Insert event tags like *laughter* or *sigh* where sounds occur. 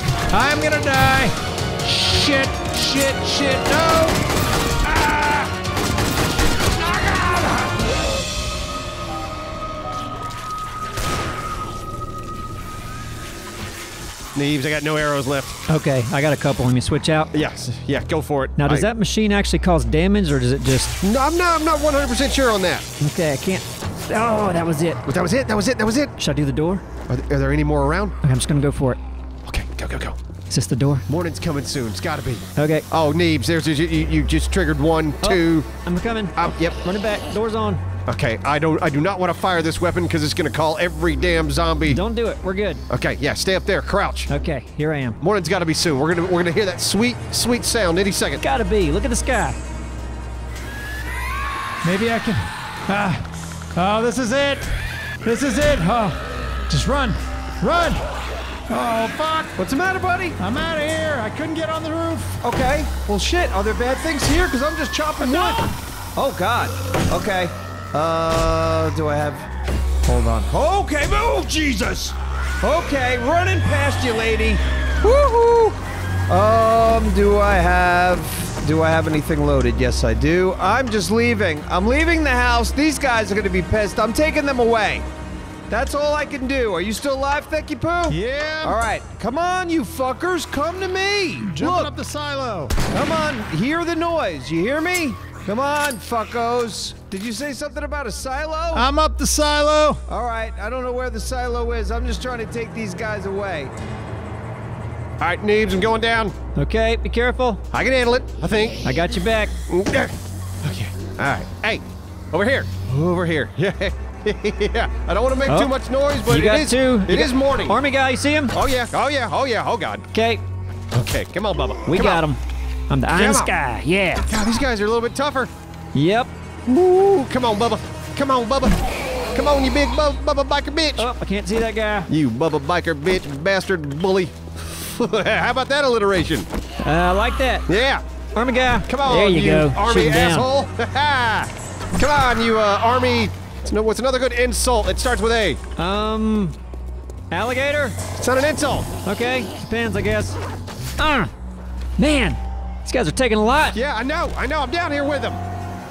I'm gonna die. Shit! Shit! Shit! No! Ah! Neves, I got no arrows left. Okay, I got a couple. Let me switch out. Yes, yeah, go for it. Now, does I- that machine actually cause damage, or does it just? No, I'm not. I'm not 100 percent sure on that. Okay, I can't. Oh, that was it. But that was it. That was it. That was it. Should I do the door? Are, there- are there any more around? Okay, I'm just gonna go for it. Okay, go, go, go. Is this the door? Morning's coming soon. It's got to be. Okay. Oh, Neebs, there's you, you you just triggered one, two. I'm coming. Um, yep. Running back. Door's on. Okay, I don't. I do not want to fire this weapon because it's going to call every damn zombie. Don't do it. We're good. Okay, yeah, stay up there, crouch. Okay, here I am. Morning's got to be soon. We're gonna we're gonna hear that sweet sweet sound any second. Gotta be. Look at the sky. Maybe I can. Ah. Oh, this is it. This is it. Oh, just run, run. Oh fuck! What's the matter, buddy? I'm out of here. I couldn't get on the roof. Okay. Well, shit. Are there bad things here? Cause I'm just chopping wood. Oh God. Okay. Uh, do I have? Hold on. Okay, move, Jesus. Okay, running past you, lady. Woohoo! Um, do I have? Do I have anything loaded? Yes, I do. I'm just leaving. I'm leaving the house. These guys are gonna be pissed. I'm taking them away. That's all I can do. Are you still alive, Thicky Poo? Yeah. All right, come on, you fuckers, come to me. Jumping Look, up the silo. Come on, hear the noise. You hear me? Come on, fuckos. Did you say something about a silo? I'm up the silo. All right, I don't know where the silo is. I'm just trying to take these guys away. All right, Neebs, I'm going down. Okay, be careful. I can handle it. I think. I got you back. Okay. All right. Hey, over here. Over here. *laughs* Yeah. *laughs* yeah. I don't want to make Oh. too much noise, but you it is- two. It You is morning. Army guy, you see him? Oh yeah. Oh yeah. Oh yeah. Oh God. Okay, Okay. Come on, Bubba. we Come got him. I'm the Iron. Sky. Yeah. God, these guys are a little bit tougher. Yep. Ooh, come on, Bubba. Come on, Bubba. Come on, you big Bubba, Bubba biker bitch. Oh, I can't see that guy. You Bubba biker bitch, bastard bully. *laughs* How about that alliteration? Uh, I like that. Yeah. Army guy. Come on, There you, go. army Shoot asshole. *laughs* Come on, you uh, army. No, what's another good insult? It starts with A. Um, alligator. It's not an insult. Okay, depends, I guess. Uh, man, these guys are taking a lot. Yeah, I know. I know. I'm down here with them.